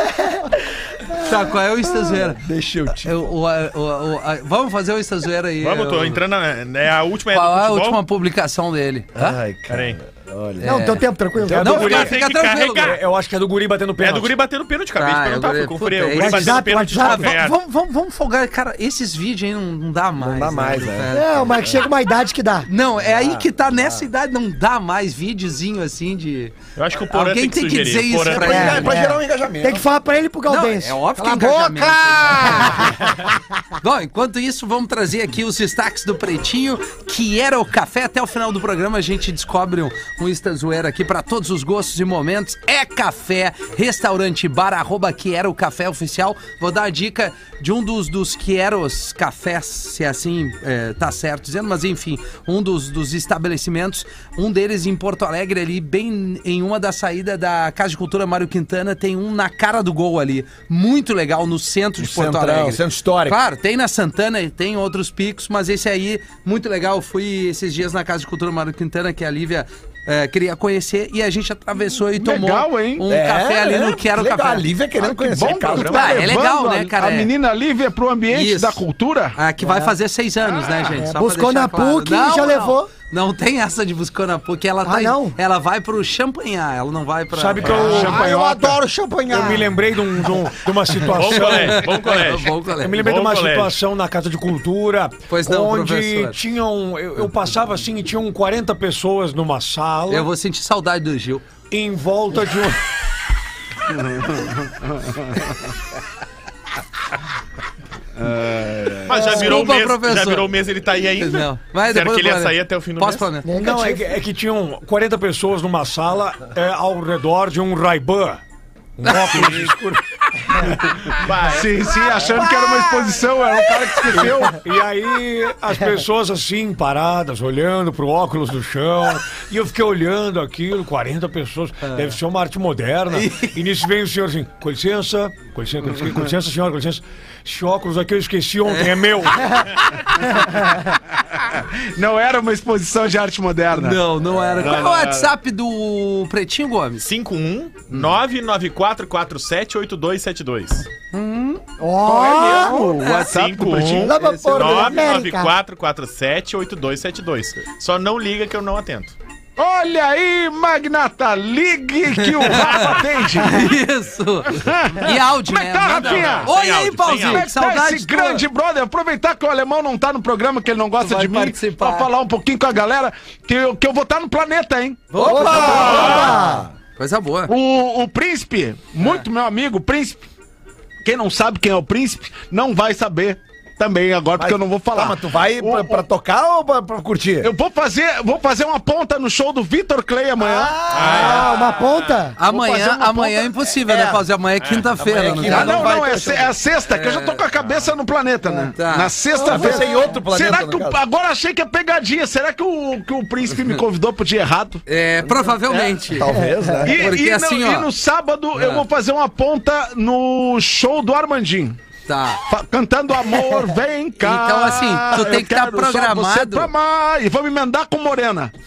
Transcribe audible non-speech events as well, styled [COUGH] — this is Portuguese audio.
tá, qual é o Insta zoeira? Deixa eu te. Eu- o- a- o- o- a- vamos fazer o Insta zoeira aí. Vamos, tô eu- entrando. na- É a última. é do Qual é a futebol? última publicação dele? Hã? Ai, cara. Peraí. Olha. Não, teu tempo, tranquilo. É do Não, guri, fica, tem fica que tranquilo. carregar. Eu acho que é do guri batendo É pênalti. do guri batendo pênalti, acabei Tá, de perguntar, é o guri- fui conferir. O puta, guri é batendo WhatsApp, pênalti de WhatsApp. qualquer. Vamos, vamos, vamos folgar. Cara, esses vídeos aí não, não dá mais. dá mais, né? Não, mas chega uma idade que dá. Não, é aí que tá, nessa idade não dá mais videozinho assim de. Eu acho que o Porã tem Alguém que tem que sugerir. dizer isso Porã pra tem que- ele. É, pra é. gerar um engajamento. Tem que falar pra ele e pro Não, Galdense. é óbvio que Cala a engajamento. boca! Bom, enquanto isso, vamos trazer aqui os destaques do Pretinho, que era o café. Até o final do programa a gente descobre um, um Insta zoeira aqui para todos os gostos e momentos. É café, restaurante bar, arroba que era o café oficial. Vou dar a dica de um dos, dos que era os cafés, se assim é, tá certo dizendo, mas enfim, um dos, dos estabelecimentos, um deles em Porto Alegre ali, bem em uma da saída da Casa de Cultura Mário Quintana, tem um na cara do gol ali, muito legal, no centro de Porto Centrão, Alegre. centro histórico. Claro, Ah, tem na Santana e tem outros picos, mas esse aí, muito legal. Eu Fui esses dias na Casa de Cultura Mário Quintana, que a Lívia eh, queria conhecer, e a gente atravessou e tomou Legal, hein? um É, café ali no é, Quero legal, Café. A Lívia querendo conhecer Bom, o cara. tu Ah, tá é legal, levando a- né, cara? A menina Lívia pro ambiente Isso. da cultura? Ah, que vai fazer seis anos, né, gente? Só pra buscou deixar na PUC e já levou. Não tem essa de buscou na PUC. Ela, tá, Ah, não? ela vai pro champanhar, ela não vai pra... Sabe que pra... eu, Ah, eu adoro champanhar. eu me lembrei de, um- de um- de uma Bom situação. colégio, bom colégio. Bom, colega. [LAUGHS] Eu me lembrei de Bom uma colégio. situação na Casa de Cultura, Pois não, onde professor. tinham. Eu, eu passava assim e tinham 40 pessoas numa sala Eu vou sentir saudade do Gil. em volta de um. [LAUGHS] Mas já virou o Desculpa, mês. Já professor. virou o mês, ele tá aí ainda. Não, mas Será depois que ele do ia planeta. sair até o fim do Posso né? mês? planejar? Não, é que, é que tinham 40 pessoas numa sala é, ao redor de um Ray-Ban. [LAUGHS] Um óculos escuro. é. Sim, sim, achando que era uma exposição, era um cara que esqueceu. E aí, as pessoas assim, paradas, olhando pro óculos do chão. E eu fiquei olhando aquilo, 40 pessoas. Deve ser uma arte moderna. E nisso vem o senhor assim, com licença, com licença, com licença, com licença, senhora, com licença. Esse óculos aqui eu esqueci ontem, é meu. Não era uma exposição de arte moderna. Não, não era. Qual é o não era. WhatsApp do Pretinho Gomes? 51 994478272. Ó, O WhatsApp do Pretinho. 51 lá pra porra da América. 994478272. Só não tipo, liga que eu não atendo. Olha aí, Magnata, ligue que o Rafa [LAUGHS] atende. [LAUGHS] Isso! E áudio, Como é né? que tá, Manda- Rafinha? Oi, Sem aí, áudio, sem Pauzinho, áudio. que Tá saudade. esse tua. grande brother, aproveitar que o alemão não tá no programa, que ele não gosta vai de mim, participar. pra falar um pouquinho com a galera, que eu, que eu vou estar no planeta, hein? Coisa boa. O, o Ah. príncipe, muito meu amigo, o príncipe. Quem não sabe quem é o príncipe, não vai saber. também agora, porque eu não vou falar. Tá, mas tu vai O- pra, pra tocar ou pra, pra curtir? É. Eu vou fazer, vou fazer uma ponta no show do Vitor Clay amanhã. Ah, uma ponta? Amanhã, amanhã é impossível, né, Fauzi? Amanhã é quinta-feira. não Ah, dá, não, não, vai ter é, show. se- é a sexta, que eu já tô com a cabeça no planeta, né? Tá. Na sexta-feira. Você em outro planeta, Será que no o- caso. agora achei que é pegadinha? Será que o, que o príncipe me convidou pro dia errado? É, provavelmente. Talvez, né? E, Porque e assim, no, ó. É. e no sábado eu vou fazer uma ponta no show do Armandinho. Tá. Fa- [LAUGHS] Cantando amor, vem cá. Então, assim, tu tem eu que tá quero só programado. você pra amar. E vou me emendar com Morena.